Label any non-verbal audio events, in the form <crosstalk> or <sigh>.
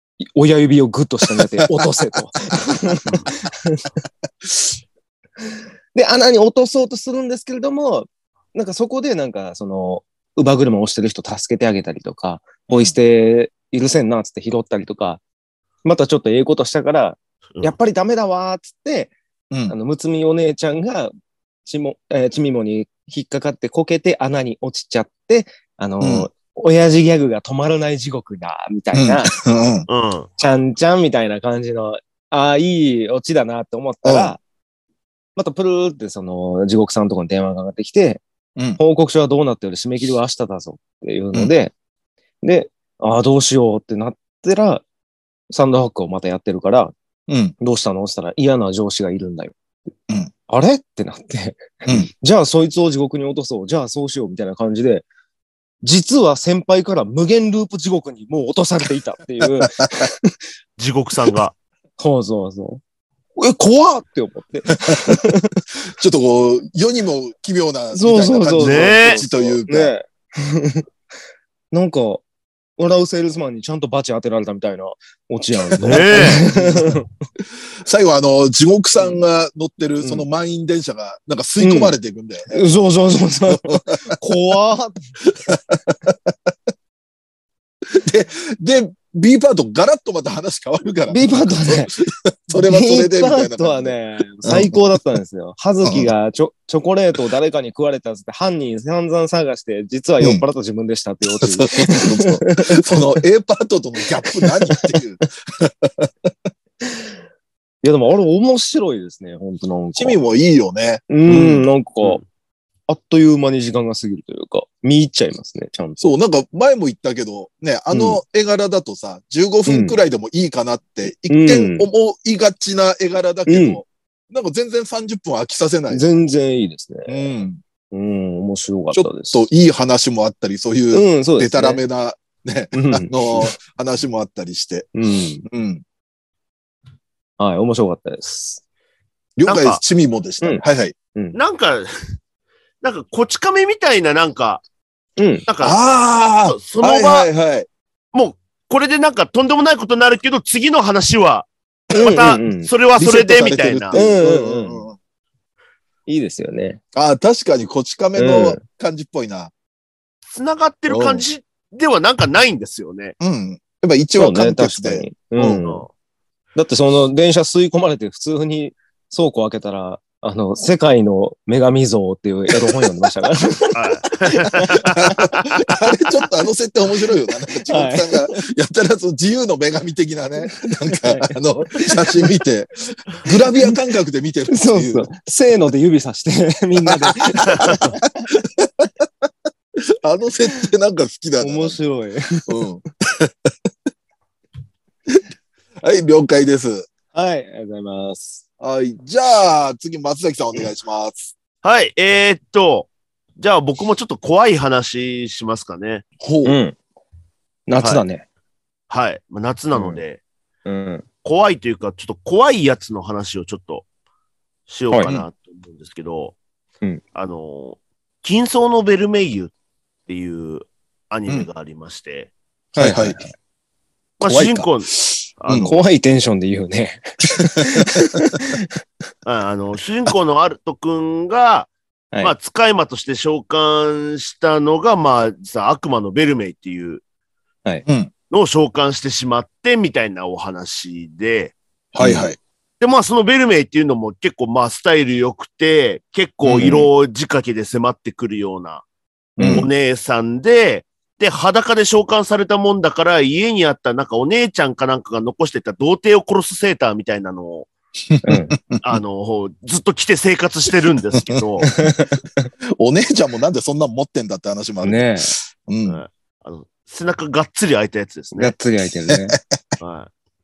い親指をグッと下 <laughs> に当て、落とせと。で、穴に落とそうとするんですけれども、なんかそこでなんか、その、乳母車を押してる人助けてあげたりとか、ポイ捨て許せんなっつって拾ったりとか、またちょっとええことしたから、うんやっぱりダメだわーっつって、うんあの、むつみお姉ちゃんが、ちも、えーちみもに引っかかってこけて穴に落ちちゃって、あのーう親父ギャグが止まらない地獄だ、みたいな、うん。うん。ちゃんちゃんみたいな感じの、ああ、いいオチだなって思ったら、またプルーってその地獄さんのところに電話がかかってきて、うん報告書はどうなってる締め切りは明日だぞっていうので、で、ああ、どうしようってなったら、サンドハックをまたやってるから、うん。どうしたのって言ったら嫌な上司がいるんだよ。うんあれってなって、うん <laughs> じゃあそいつを地獄に落とそう。じゃあそうしようみたいな感じで、実は先輩から無限ループ地獄にもう落とされていたって <laughs> いう。地獄さんが。そうそうそう。え、怖っって思って。ちょっとこう、世にも奇妙な、みそうたいそうなそ感う。じねのえオチというか。ね <laughs> えなんか、笑うセールスマンにちゃんとバチ当てられたみたいなオチやん。 <laughs> ねえ。最後あの、地獄さんが乗ってうるんその満員電車が、なんか吸い込まれていくんで。そうそうそうそう。怖っで、B パートガラッとまた話変わるから。ビーパートはね、それはそビれでみーパたいな感じでートはね、最高だったんですよ。葉月がチョチョコレートを誰かに食われたっつって、犯人散々探して、実は酔っ払った自分でしたっていうオチ。そうそうそう <laughs> そう。その A パートとのギャップ何っていう。いやでもあれ面白いですね、本当なんか。チミもいいよね。うん、なんか、うんあっという間に時間が過ぎるというか、見入っちゃいますね、ちゃんと。そう、なんか前も言ったけど、ね、あの絵柄だとさ、15分くらいでもいいかなって、一見思いがちな絵柄だけど、なんか全然30分飽きさせない。全然いいですね。ううん。ん、面白かっちたょっです。といい話もあったり、そういううん、そうでデすね。タラメな、ね、うんあの、話もあったりして。うん。うん。はい、面白かったです。了なん解か、チミもでした。うんはいはい。なんか、なんか、こち亀みたいな、なんか、うん。なんか、あそそあの場、はいはいはい。これでなんかとんでもないことになるけど、次の話は、まうんうんうんた、それはそれで、みたいなリ。セットされてるっていうんうんうんううんいいですよね。ああ、確かにこち亀の感じっぽいな。繋がってる感じではなんかないんですよね。うん。やっぱ一そう話ね、完確結かで。に。うん。だってその電車吸い込まれて普通に倉庫開けたら、あの、世界の女神像っていうエロ本読んでま <laughs> したから。はい <laughs> あれちょっとあの設定面白いよな。なんか地獄さんが、やたらその自由の女神的なね、なんはいかあの、写真見て、グラビア感覚で見てるっていう。そうそう。せーので指さして、 <laughs> みんなで。あの設定なんか好きだな。面白い。うん。はい、了解です。はい、ありがとうございます。はい、じゃあ、次、松崎さんお願いします。はい、えーっと、じゃあ僕もちょっと怖い話しますかね。ほう。ん。夏だね。はい。まあ、夏なので、うん。怖いというか、ちょっと怖いやつの話をちょっとしようかなと思うんですけど、うんうんあの、金層のベルメイユっていうアニメがありまして、はいはい。まあ怖主い人か公、あの、怖いテンションで言うね。ああの主人公のアルト君が、はいまあ、使い魔として召喚したのが、まあ、さ悪魔のベルメイっていうはいうんのを召喚してしまってみたいなお話で、はいはい。で、まあ、そのベルメイっていうのも結構、まあ、スタイル良くて、結構色仕掛けで迫ってくるようなうんお姉さんで、で、裸で召喚されたもんだから、家にあったなんかお姉ちゃんかなんかが残してた童貞を殺すセーターみたいなの <laughs> を、うんあの、ほうずっと着て生活してるんですけど、お姉ちゃんもなんでそんなん持ってんだって話もある。ねうん。あの背中がっつり開いたやつですえ。がねっ。つり開いてる <laughs> ね。は